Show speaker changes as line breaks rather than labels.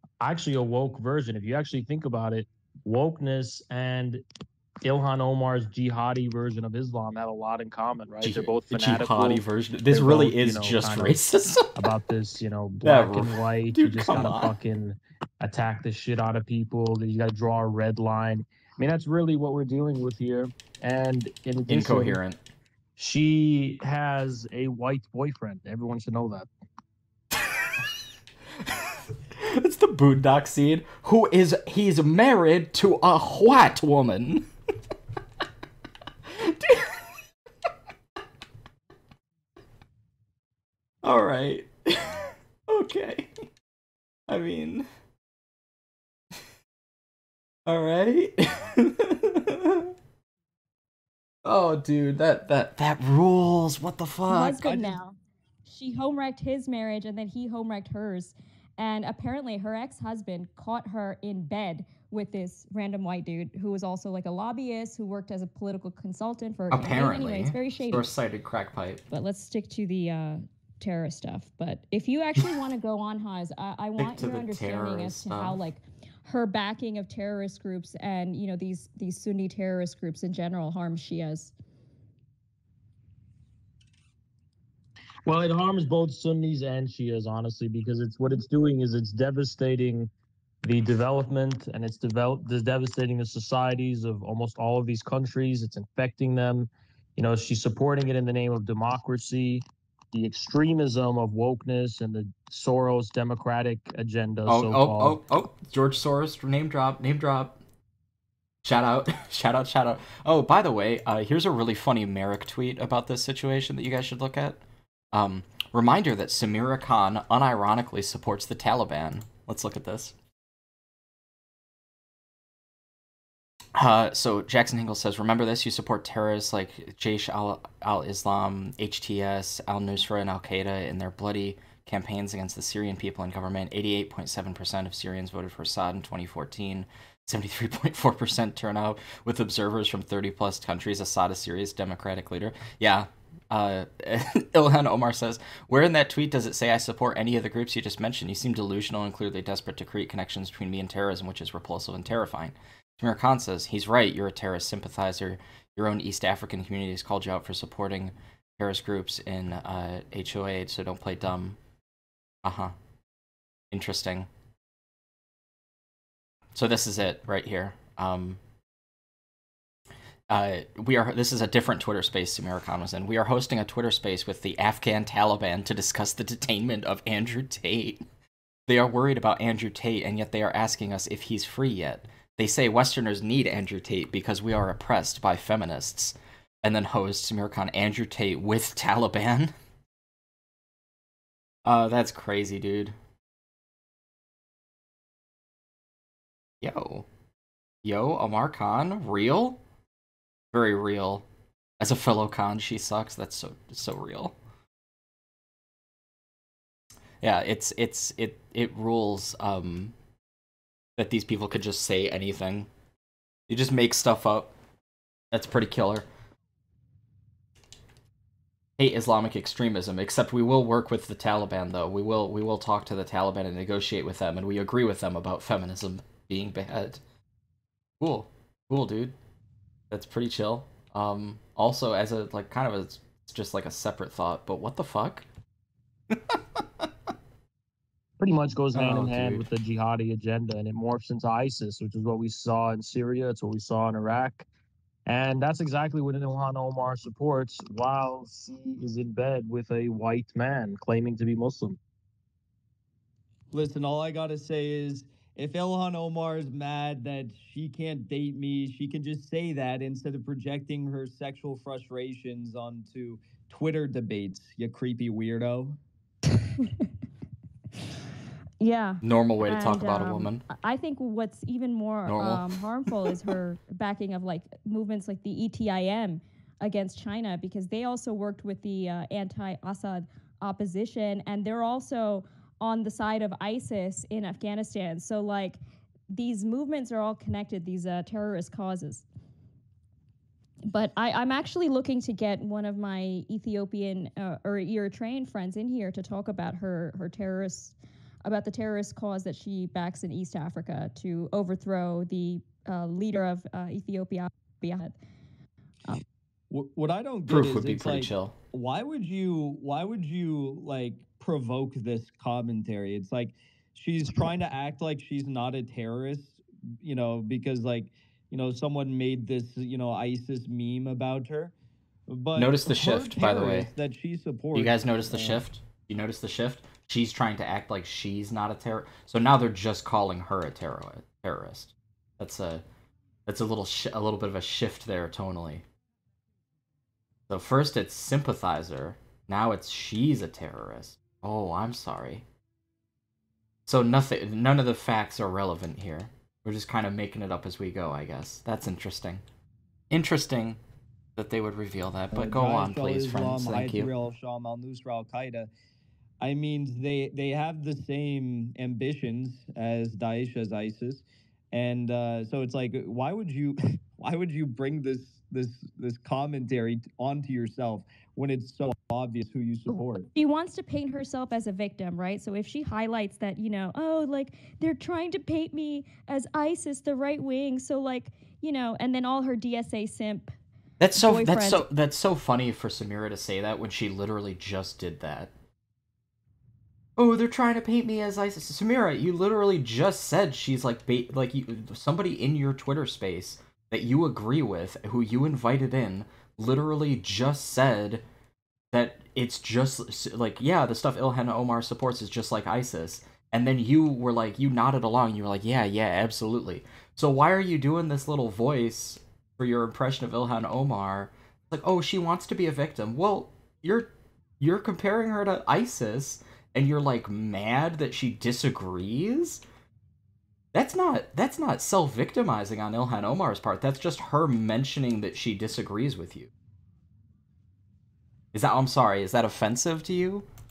actually a woke version. If you actually think about it, wokeness and Ilhan Omar's jihadi version of Islam have a lot in common, right?
Ji-
They're both fanatical
jihadi version. This
They're
really
both, you
is
know,
just racist.
about this, you know, black and white.
dude,
you just gotta
on.
fucking attack the shit out of people. You gotta draw a red line. I mean, that's really what we're dealing with here. And in addition,
Incoherent.
she has a white boyfriend. Everyone should know that.
it's the Boondock scene. Who is he's married to a white woman. All right. okay. I mean. All right. oh, dude, that that that rules. What the fuck?
husband now. She home wrecked his marriage and then he home wrecked hers. And apparently her ex-husband caught her in bed with this random white dude who was also like a lobbyist who worked as a political consultant for.
Apparently,
Anyway, it's very shady.
Source cited crack pipe.
But let's stick to the uh, terrorist stuff. But if you actually want to go on, Haz, I, I want your understanding as
terrorist
to how like her backing of terrorist groups and you know these these Sunni terrorist groups in general harm Shias.
Well, it harms both Sunnis and Shias, honestly, because it's what it's doing is it's devastating the development and it's develop it's devastating the societies of almost all of these countries. It's infecting them. You know, she's supporting it in the name of democracy, the extremism of wokeness and the Soros democratic agenda.
Oh,
so-called.
oh, oh, oh, George Soros, name drop, name drop. Shout out, shout out, shout out. Oh, by the way, uh, here's a really funny Merrick tweet about this situation that you guys should look at. Um, reminder that Sameera Khan unironically supports the Taliban. Let's look at this. Uh, so Jackson Hinkle says, "Remember this: you support terrorists like Jaish al al HTS, Al Nusra, and Al Qaeda in their bloody campaigns against the Syrian people and government. 88.7% of Syrians voted for Assad in 2014. 73.4% turnout with observers from 30 plus countries. Assad is Syria's democratic leader. Yeah, Uh, Ilhan Omar says, "Where in that tweet does it say I support any of the groups you just mentioned? You seem delusional and clearly desperate to create connections between me and terrorism, which is repulsive and terrifying." Samir Khan says, "He's right. You're a terrorist sympathizer. Your own East African community has called you out for supporting terrorist groups in uh, HOA, so don't play dumb." Uh huh. Interesting. So this is it right here. Um, uh, we are. This is a different Twitter space Sameera Khan was in. We are hosting a Twitter space with the Afghan Taliban to discuss the detainment of Andrew Tate. They are worried about Andrew Tate, and yet they are asking us if he's free yet. They say Westerners need Andrew Tate because we are oppressed by feminists. And then host Samir Khan Andrew Tate with Taliban. Uh, that's crazy, dude. Yo. Yo, Omar Khan, real? Very real. As a fellow Khan, she sucks. That's so so real. Yeah, it's it's it it rules um that these people could just say anything. You just make stuff up. That's pretty killer. Hate Islamic extremism, except we will work with the Taliban though. We will we will talk to the Taliban and negotiate with them and we agree with them about feminism being bad. Cool. Cool, dude. That's pretty chill. Um also as a like kind of a it's just like a separate thought, but what the fuck?
Pretty much goes hand
Oh,
in hand
dude.
with the jihadi agenda, and it morphs into ISIS, which is what we saw in Syria. It's what we saw in Iraq, and that's exactly what Ilhan Omar supports, while she is in bed with a white man claiming to be Muslim.
Listen, all I gotta say is if Ilhan Omar is mad that she can't date me, she can just say that instead of projecting her sexual frustrations onto Twitter debates, you creepy weirdo.
Yeah.
Normal way to talk
And,
about a
um,
woman.
I think what's even more um, harmful is her backing of like movements like the ETIM against China because they also worked with the uh, anti-Assad opposition and they're also on the side of ISIS in Afghanistan. So like these movements are all connected. These uh, terrorist causes. But I, I'm actually looking to get one of my Ethiopian uh, or Eritrean friends in here to talk about her her terrorist about the terrorist cause that she backs in East Africa to overthrow the uh, leader of uh, Ethiopia. Abiy
What I don't get
Proof
is
would be
it's
pretty
like,
chill.
why would you why would you like provoke this commentary it's like she's trying to act like she's not a terrorist you know because like you know someone made this you know isis meme about her but
Notice the shift, by the way.
that she supports
You guys notice the
uh,
shift? You notice the shift? She's trying to act like she's not a terror. So now they're just calling her a terror terrorist. That's a that's a little sh- a little bit of a shift there tonally. So first it's sympathizer, now it's she's a terrorist. Oh, I'm sorry. So nothing none of the facts are relevant here. We're just kind of making it up as we go, I guess. That's interesting. Interesting that they would reveal that, but go on, please, friends. Thank you.
I mean, they they have the same ambitions as Daesh, as ISIS, and uh, so it's like, why would you, why would you bring this this this commentary onto yourself when it's so obvious who you support?
She wants to paint herself as a victim, right? So if she highlights that, you know, oh, like they're trying to paint me as ISIS, the right wing, so like, you know, and then all her DSA simp.
That's so that's so that's so funny for Sameera to say that when she literally just did that. Oh, they're trying to paint me as ISIS. Sameera, you literally just said she's like ba- like you somebody in your Twitter space that you agree with, who you invited in, literally just said that it's just like yeah, the stuff Ilhan Omar supports is just like ISIS. And then you were like you nodded along, you were like, "Yeah, yeah, absolutely." So why are you doing this little voice for your impression of Ilhan Omar? Like, "Oh, she wants to be a victim." Well, you're you're comparing her to ISIS and you're like mad that she disagrees? That's not that's not self-victimizing on Ilhan Omar's part. That's just her mentioning that she disagrees with you. Is that I'm sorry, is that offensive to you?